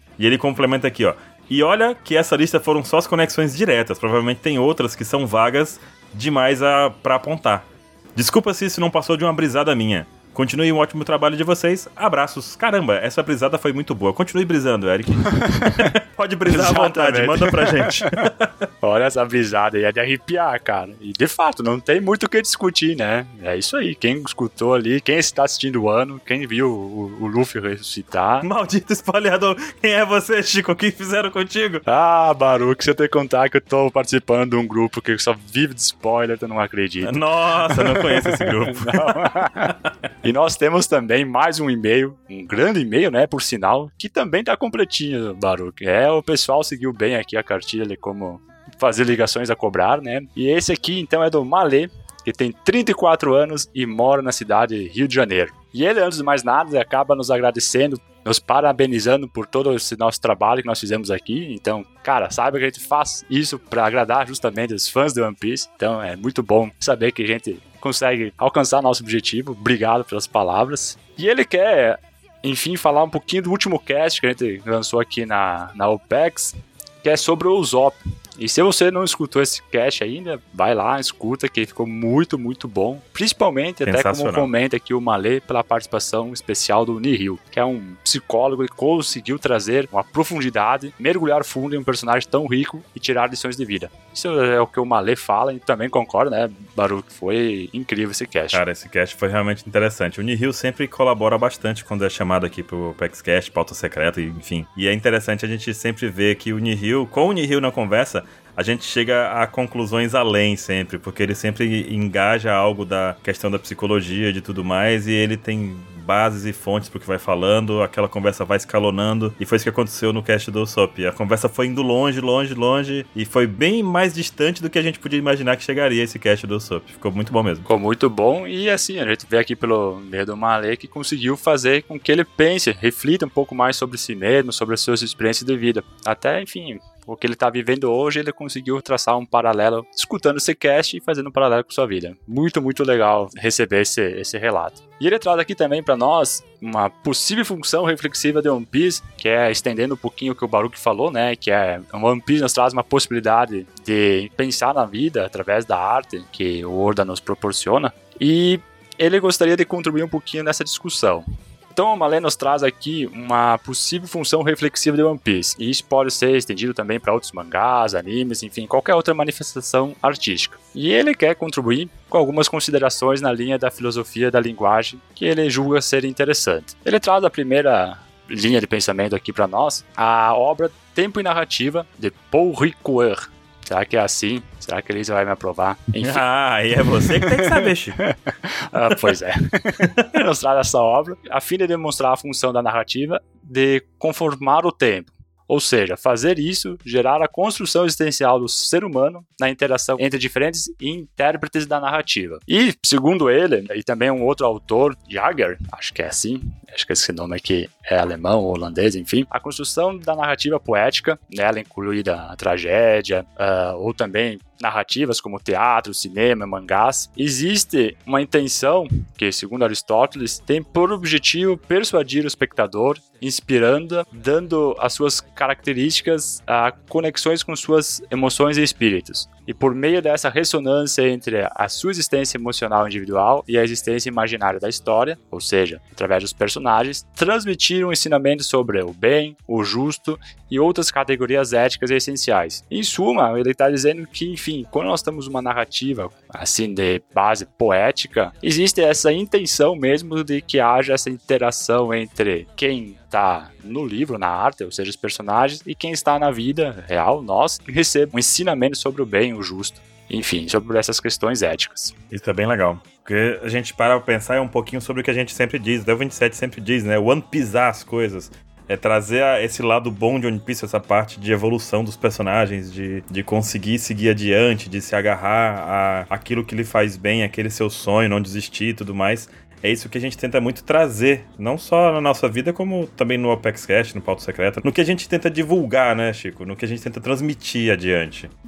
E ele complementa aqui, ó. E olha que essa lista foram só as conexões diretas, provavelmente tem outras que são vagas demais a, pra apontar. Desculpa se isso não passou de uma brisada minha. Continue um ótimo trabalho de vocês. Abraços. Caramba, essa brisada foi muito boa. Continue brisando, Eric. Pode brisar à vontade, Exatamente. manda pra gente. Olha essa brisada aí, é de arrepiar, cara. E de fato, não tem muito o que discutir, né? É isso aí. Quem escutou ali, quem está assistindo o ano, quem viu o, o Luffy ressuscitar. Maldito espalhador, quem é você, Chico? O que fizeram contigo? Ah, Baruque, você tem que contar que eu tô participando de um grupo que só vive de spoiler, tu não acredita. Nossa, não conheço esse grupo. Não. e nós temos também mais um e-mail, um grande e-mail, né, por sinal, que também tá completinho, Baruque. É, o pessoal seguiu bem aqui a cartilha de como fazer ligações a cobrar, né? E esse aqui, então, é do Malê, que tem 34 anos e mora na cidade de Rio de Janeiro. E ele, antes de mais nada, acaba nos agradecendo, nos parabenizando por todo esse nosso trabalho que nós fizemos aqui. Então, cara, saiba que a gente faz isso para agradar justamente os fãs de One Piece. Então, é muito bom saber que a gente consegue alcançar nosso objetivo. Obrigado pelas palavras. E ele quer, enfim, falar um pouquinho do último cast que a gente lançou aqui na, na OPEX, que é sobre o Zop. E se você não escutou esse cast ainda, vai lá, escuta, que ficou muito, muito bom. Principalmente, até como Sensacional. comenta aqui o Malê, pela participação especial do Nihil, que é um psicólogo que conseguiu trazer uma profundidade, mergulhar fundo em um personagem tão rico e tirar lições de vida. Isso é o que o Malê fala e também concordo, né, Baruch? Foi incrível esse cast. Cara, esse cast foi realmente interessante. O Nihil sempre colabora bastante quando é chamado aqui pro PEXCast, pauta secreta, e- enfim. E é interessante a gente sempre ver que o Nihil, com o Nihil na conversa, a gente chega a conclusões além sempre, porque ele sempre engaja algo da questão da psicologia e de tudo mais, e ele tem bases e fontes pro que vai falando, aquela conversa vai escalonando, e foi isso que aconteceu no cast do Usopp. A conversa foi indo longe, longe, longe, e foi bem mais distante do que a gente podia imaginar que chegaria esse cast do Usopp. Ficou muito bom mesmo. Ficou muito bom e assim, a gente vê aqui pelo meio do Malê que conseguiu fazer com que ele pense, reflita um pouco mais sobre si mesmo, sobre as suas experiências de vida. Até, enfim, o que ele está vivendo hoje, ele conseguiu traçar um paralelo, escutando esse cast e fazendo um paralelo com sua vida. Muito, muito legal receber esse, esse relato. E ele traz aqui também para nós uma possível função reflexiva de One Piece, que é estendendo um pouquinho o que o Baruch falou, né? Que é um One Piece nos traz uma possibilidade de pensar na vida através da arte que o Oda nos proporciona. E ele gostaria de contribuir um pouquinho nessa discussão. Então, a Malé nos traz aqui uma possível função reflexiva de One Piece. E isso pode ser estendido também para outros mangás, animes, enfim, qualquer outra manifestação artística. E ele quer contribuir com algumas considerações na linha da filosofia da linguagem que ele julga ser interessante. Ele traz a primeira linha de pensamento aqui para nós, a obra Tempo e Narrativa de Paul Ricoeur, Será que é assim? Será que eles vão me aprovar? Enfim, Ah, e é você que tem que saber, Chico. ah, pois é. Ilustrar essa obra a fim de demonstrar a função da narrativa de conformar o tempo. Ou seja, fazer isso gerar a construção existencial do ser humano na interação entre diferentes intérpretes da narrativa. E, segundo ele, e também um outro autor, Jager, acho que é assim, acho que esse nome aqui é alemão ou holandês, enfim, a construção da narrativa poética, nela incluída a tragédia, ah, ou também narrativas como teatro, cinema, mangás, existe uma intenção que, segundo Aristóteles, tem por objetivo persuadir o espectador, inspirando, dando as suas características a conexões com suas emoções e espíritos. E por meio dessa ressonância entre a sua existência emocional individual e a existência imaginária da história, ou seja, através dos personagens, transmitir um ensinamento sobre o bem, o justo e outras categorias éticas essenciais. Em suma, ele está dizendo que, enfim, quando nós temos uma narrativa assim de base poética, existe essa intenção mesmo de que haja essa interação entre quem está no livro, na arte, ou seja, os personagens, e quem está na vida real, nós, que receba um ensinamento sobre o bem, o justo, enfim, sobre essas questões éticas. Isso é bem legal. Porque a gente para pra pensar um pouquinho sobre o que a gente sempre diz, até o 27 sempre diz, né? One Piecear as coisas. É trazer a- esse lado bom de One Piece, essa parte de evolução dos personagens, de, de conseguir seguir adiante, de se agarrar a aquilo que lhe faz bem, aquele seu sonho, não desistir e tudo mais. É isso que a gente tenta muito trazer, não só na nossa vida, como também no Apex Cash, no Pauta Secreta, no que a gente tenta divulgar, né, Chico? No que a gente tenta transmitir adiante.